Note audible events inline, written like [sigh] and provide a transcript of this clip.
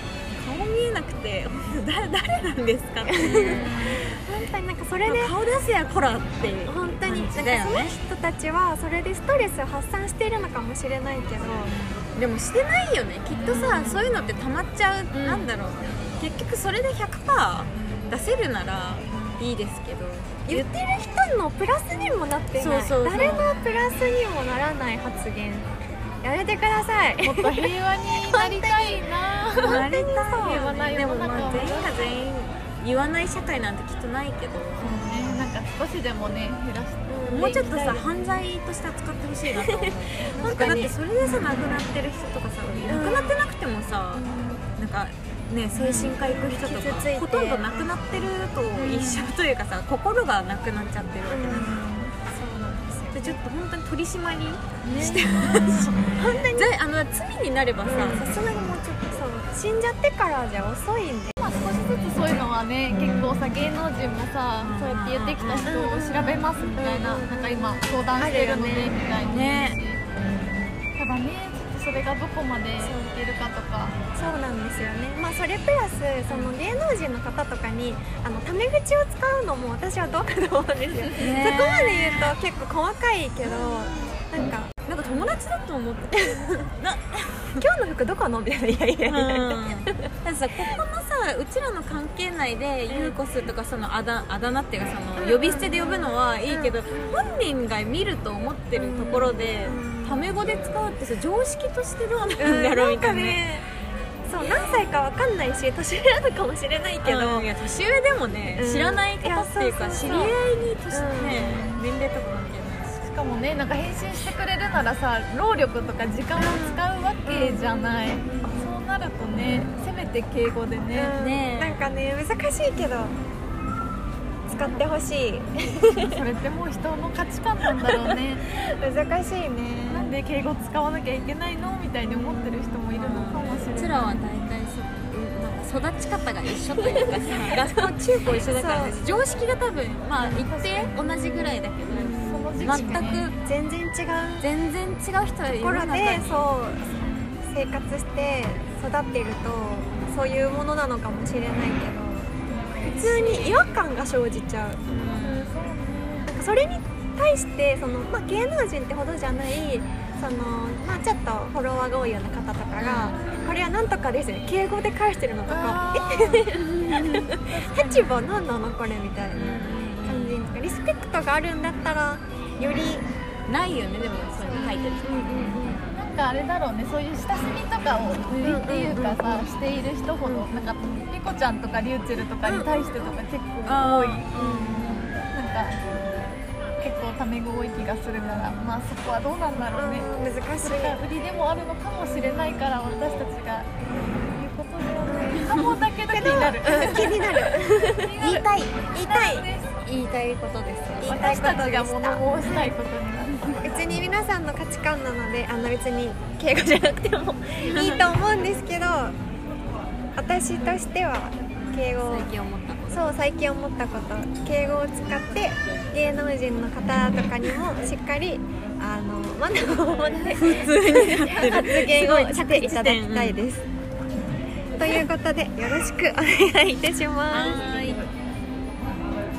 顔見えなくて [laughs] 誰誰なんですかっていう本当になんかそれで顔出せやこらっていう本当になん感かそじだよのね人たちはそれでストレスを発散しているのかもしれないけどでもしてないよねきっとさ、そういうのって溜まっちゃう、んなんだろう結局それで100%出せるならいいですけど言ってる人のプラスにもなっていないそうそうそう誰のプラスにもならない発言やめてくださいもっと平和になりたいななり言わなたいいでも世の中まはあ全員が全員言わない社会なんてきっとないけど、そうねなんか少しでもね減らしてもうちょっと行さきたいです犯罪として扱ってほしいなと思うなんか確かだっにてそれでさ亡くなってる人とかさ亡くなってなくてもさ、なんかね精神科行く人と傷かついてほとんど亡くなってると一緒というかさ心がなくなっちゃってるわけだからそうなんですよでちょっと本当に取り締まりねして本当に罪あの罪になればさ、うんさすがにもうちょっとそう死んじゃってからじゃ遅いんでまあ、少しずつそういうのはね結構さ芸能人もさうんそうやって言ってきた人を調べますみたいなうんなんか今相談してるのであるよねみたいなねただねちょっとそれがどこまでいけるかとかそうなんですよねまあそれプラスその芸能人の方とかにあのタメ口を使うのも私はどうかと思うんですよ、ねそこまで言うと結構細かいけどなんかなんか友達だと思ってて、 「今日の服どこの?」みたいな「いやいやいやいや」だってさここのさうちらの関係内でユーコスとかそのあだあだ名っていうかその呼び捨てで呼ぶのはいいけど、本人が見ると思ってるところで、タメ語で使うってさ常識としてどうなんだろうみたいな,、そう何歳かわかんないし年上なのかもしれないけけど、どいや年上でもね、うん知らない方っていういかやそうそうそう知り合いに年、ね年齢とか関係ないししかもねなんか返信してくれるならさ労力とか時間を使うわけじゃない、そうなるとねせめて敬語でね、うんねなんかね難しいけど使ってほしいそれってもう人の価値観なんだろうね難しいねなんで敬語使わなきゃいけないのみたいに思ってる人もいるのかもしれうないちらは大体そなんか育ち方が一緒というかさ学校中高一緒だからね常識が多分まあ一定同じぐらいだけどその時期全ねく全然違う全然違う人はいとるこのろ中でにそう生活して育っているとそういうものなのかもしれないけど普通に違和感が生じちゃうなんかそれに対してその、まあ、芸能人ってほどじゃないその、まあ、ちょっとフォロワーが多いような方とかが「これはなんとかですよ」敬語で返してるのとかあー「 [laughs] 立場何なのこれ」みたいな感じとかリスペクトがあるんだったらよりないよねでもそういうの書いてる人なんかあれだろうねそういう親しみとかをっていうかさしている人ほどなんかリコちゃんとかリューチェルとかに対してとか結構多い、うんなんか結構タメ語多い気がするからまあそこはどうなんだろうね、うん難しそれがい。売りでもあるのかもしれないから私たちが言うことではないかもだけど気になる気になる言いたい言いたい言いたいことですよ言いたい私こたとちでがした物申したいことになる別に皆さんの価値観なのであの別に敬語じゃなくてもいいと思うんですけど私としては敬語を最近思ったことそう最近思ったこと敬語を使って芸能人の方とかにもしっかりあのマナーを持って普通になってる発言をしていただきたいです。ということでよろしくお願いいたします。はーい